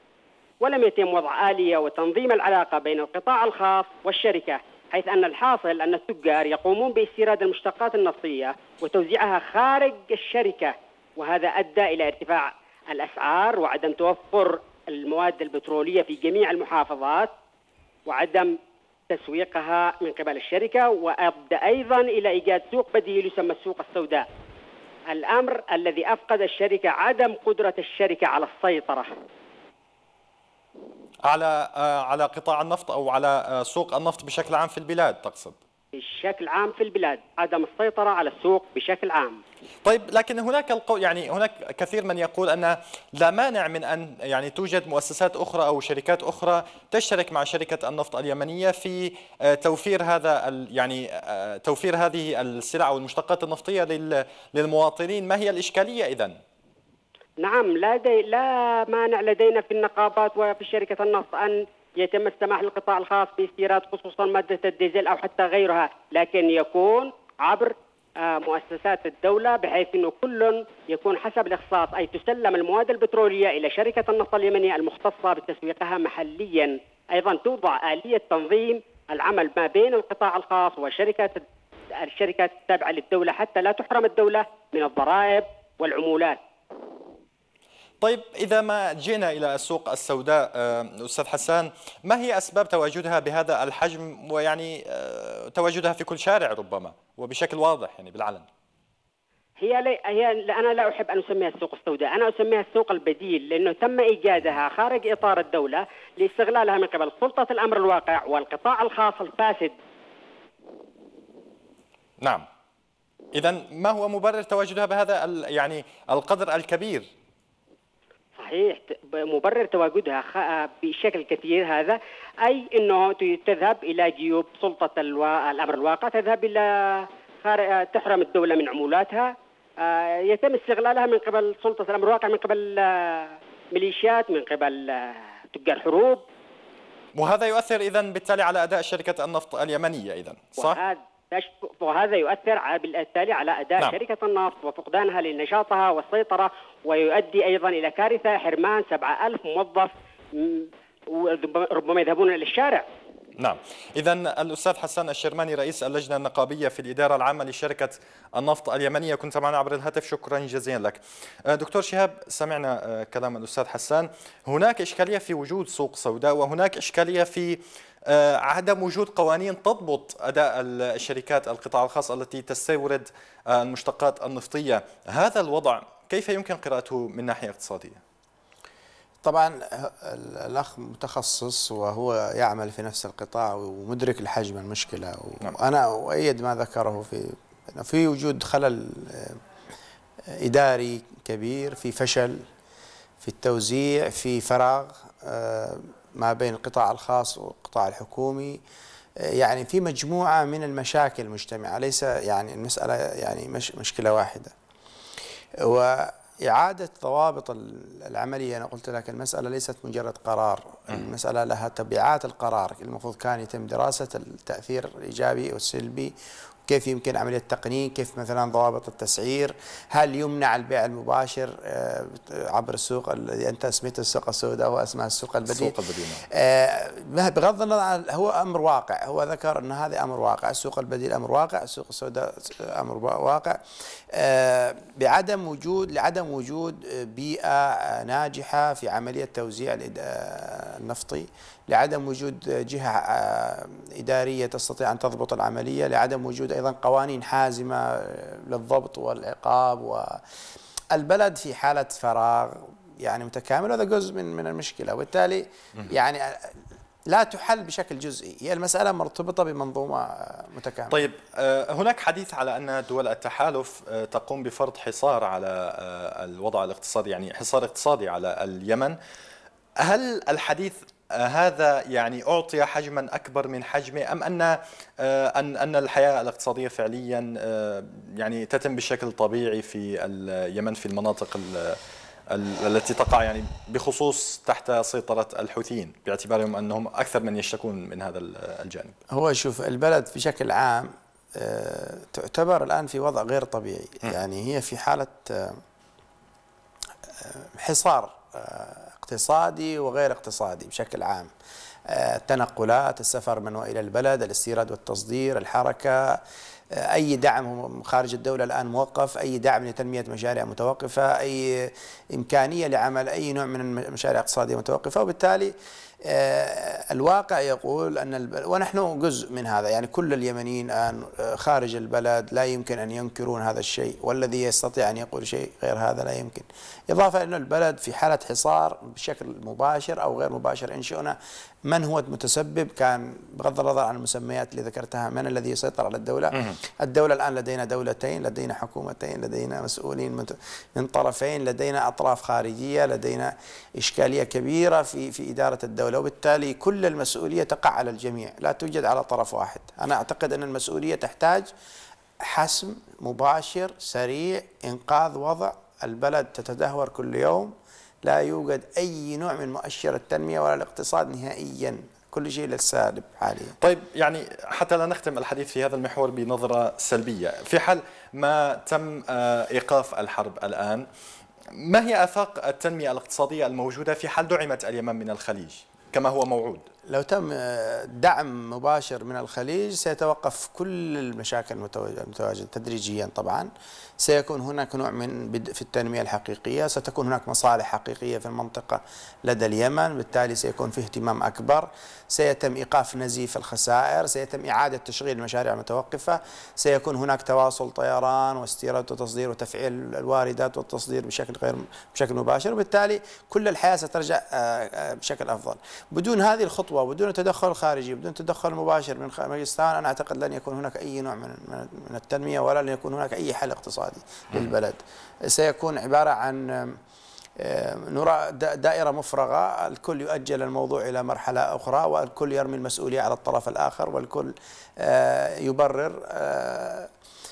ولم يتم وضع آلية وتنظيم العلاقة بين القطاع الخاص والشركة حيث أن الحاصل أن التجار يقومون باستيراد المشتقات النفطية وتوزيعها خارج الشركة وهذا أدى إلى ارتفاع الأسعار وعدم توفر المواد البترولية في جميع المحافظات وعدم تسويقها من قبل الشركة وأدى أيضا إلى إيجاد سوق بديل يسمى السوق السوداء. الأمر الذي أفقد الشركة عدم قدرة الشركة على السيطرة. على آه، على قطاع النفط أو على آه، سوق النفط بشكل عام في البلاد تقصد؟ بشكل عام في البلاد عدم السيطرة على السوق بشكل عام طيب لكن هناك القول يعني هناك كثير من يقول أن لا مانع من أن يعني توجد مؤسسات أخرى أو شركات أخرى تشترك مع شركة النفط اليمنية في آه، توفير هذا يعني توفير هذه السلع أو المشتقات النفطية للمواطنين ما هي الإشكالية اذا؟ نعم لا دي لا مانع لدينا في النقابات وفي شركة النفط أن يتم السماح للقطاع الخاص باستيراد خصوصا مادة الديزل أو حتى غيرها لكن يكون عبر آه، مؤسسات الدولة بحيث أنه كل يكون حسب الإخصاص أي تسلم المواد البترولية إلى شركة النفط اليمنية المختصة بتسويقها محليا. أيضا توضع آلية تنظيم العمل ما بين القطاع الخاص وشركة الشركات التابعة للدولة حتى لا تحرم الدولة من الضرائب والعمولات. طيب إذا ما جئنا إلى السوق السوداء آه، أستاذ حسان ما هي أسباب تواجدها بهذا الحجم ويعني آه، تواجدها في كل شارع ربما وبشكل واضح يعني بالعلن هي لي هي أنا لا أحب أن أسميها السوق السوداء، أنا أسميها السوق البديل لأنه تم إيجادها خارج إطار الدولة لاستغلالها من قبل سلطة الأمر الواقع والقطاع الخاص الفاسد. نعم. اذا ما هو مبرر تواجدها بهذا يعني القدر الكبير صحيح مبرر تواجدها بشكل كثير هذا أي أنه تذهب إلى جيوب سلطة الأمر الواقع تذهب إلى تحرم الدولة من عمولاتها آه، يتم استغلالها من قبل سلطة الأمر الواقع من قبل آه، ميليشيات من قبل آه، تجار حروب وهذا يؤثر إذا بالتالي على أداء شركة النفط اليمنية إذا صح؟ وهذا وهذا يؤثر بالتالي على أداء نعم. شركة النفط وفقدانها لنشاطها والسيطرة ويؤدي أيضا إلى كارثة حرمان 7000 موظف ربما يذهبون إلى الشارع. نعم. إذا الأستاذ حسان الشرماني رئيس اللجنة النقابية في الإدارة العامة لشركة النفط اليمنية كنت معنا عبر الهاتف. شكرا جزيلا لك. آه، دكتور شهاب سمعنا آه، كلام الأستاذ حسان. هناك إشكالية في وجود سوق سوداء وهناك إشكالية في عدم وجود قوانين تضبط أداء الشركات القطاع الخاص التي تستورد آه، المشتقات النفطية، هذا الوضع كيف يمكن قراءته من ناحية اقتصادية؟ طبعا الأخ متخصص وهو يعمل في نفس القطاع ومدرك الحجم المشكلة نعم. وأنا أؤيد ما ذكره في في وجود خلل آه، إداري كبير في فشل في التوزيع في فراغ ما بين القطاع الخاص والقطاع الحكومي يعني في مجموعة من المشاكل المجتمعة ليس يعني المسألة يعني مش مشكلة واحدة. إعادة ضوابط العملية أنا قلت لك المسألة ليست مجرد قرار المسألة لها تبعات القرار. المفروض كان يتم دراسة التأثير الإيجابي والسلبي كيف يمكن عملية تقنين كيف مثلا ضوابط التسعير؟ هل يمنع البيع المباشر آه، عبر السوق الذي أنت سميته السوق السوداء اسمها السوق البديل. السوق البديل آه، بغض النظر عن هو أمر واقع. هو ذكر أن هذا أمر واقع. السوق البديل أمر واقع. السوق السوداء أمر واقع. آه، بعدم وجود لعدم وجود بيئة ناجحة في عملية توزيع النفطي لعدم وجود جهة آه، إدارية تستطيع أن تضبط العملية لعدم وجود أيضا قوانين حازمة للضبط والعقاب والبلد في حالة فراغ يعني متكامل هذا جزء من من المشكلة. وبالتالي يعني لا تحل بشكل جزئي. هي المسألة مرتبطة بمنظومة متكاملة. طيب آه، هناك حديث على أن دول التحالف آه، تقوم بفرض حصار على الوضع الاقتصادي يعني حصار اقتصادي على اليمن. هل الحديث هذا يعني أعطي حجما أكبر من حجمه أم أن آه، أن أن الحياة الاقتصادية فعليا آه، يعني تتم بشكل طبيعي في اليمن في المناطق التي تقع يعني بخصوص تحت سيطرة الحوثيين باعتبارهم أنهم أكثر من يشتكون من هذا الجانب. هو شوف البلد بشكل عام آه، تعتبر الآن في وضع غير طبيعي. يعني هي في حالة حصار اقتصادي وغير اقتصادي بشكل عام. آه، التنقلات السفر من وإلى البلد الاستيراد والتصدير الحركة. آه، أي دعم خارج الدولة الآن موقف أي دعم لتنمية مشاريع متوقفة أي إمكانية لعمل أي نوع من المشاريع الاقتصادية متوقفة. وبالتالي آه، الواقع يقول أن البلد ونحن جزء من هذا. يعني كل اليمنيين الآن خارج البلد لا يمكن أن ينكرون هذا الشيء والذي يستطيع أن يقول شيء غير هذا لا يمكن. إضافة أن البلد في حالة حصار بشكل مباشر أو غير مباشر. إن شئنا من هو المتسبب؟ كان بغض النظر عن المسميات اللي ذكرتها من الذي يسيطر على الدولة؟ الدولة الآن لدينا دولتين لدينا حكومتين لدينا مسؤولين من طرفين لدينا أطراف خارجية لدينا إشكالية كبيرة في في إدارة الدولة. وبالتالي كل المسؤولية تقع على الجميع لا توجد على طرف واحد. أنا أعتقد أن المسؤولية تحتاج حسم مباشر سريع إنقاذ وضع البلد تتدهور كل يوم لا يوجد أي نوع من مؤشر التنمية ولا الاقتصاد نهائيا. كل شيء للسالب حاليا. طيب يعني حتى لا نختم الحديث في هذا المحور بنظرة سلبية. في حال ما تم آه، إيقاف الحرب الآن ما هي آفاق التنمية الاقتصادية الموجودة في حال دعمت اليمن من الخليج؟ كما هو موعود. لو تم آه، دعم مباشر من الخليج سيتوقف كل المشاكل المتواجدة تدريجيا طبعا. سيكون هناك نوع من في التنمية الحقيقية. ستكون هناك مصالح حقيقية في المنطقة لدى اليمن. بالتالي سيكون في اهتمام أكبر. سيتم إيقاف نزيف الخسائر. سيتم إعادة تشغيل المشاريع المتوقفة. سيكون هناك تواصل طيران واستيراد وتصدير وتفعيل الواردات والتصدير بشكل غير بشكل مباشر. وبالتالي كل الحياة سترجع آه، آه، بشكل أفضل. بدون هذه الخطوة وبدون تدخل خارجي بدون تدخل مباشر من ماجستان أنا أعتقد لن يكون هناك أي نوع من من التنمية ولا لن يكون هناك أي حل اقتصادي للبلد. سيكون عبارة عن نرى دائرة مفرغة الكل يؤجل الموضوع إلى مرحلة أخرى والكل يرمي المسؤولية على الطرف الآخر والكل آه، يبرر آه،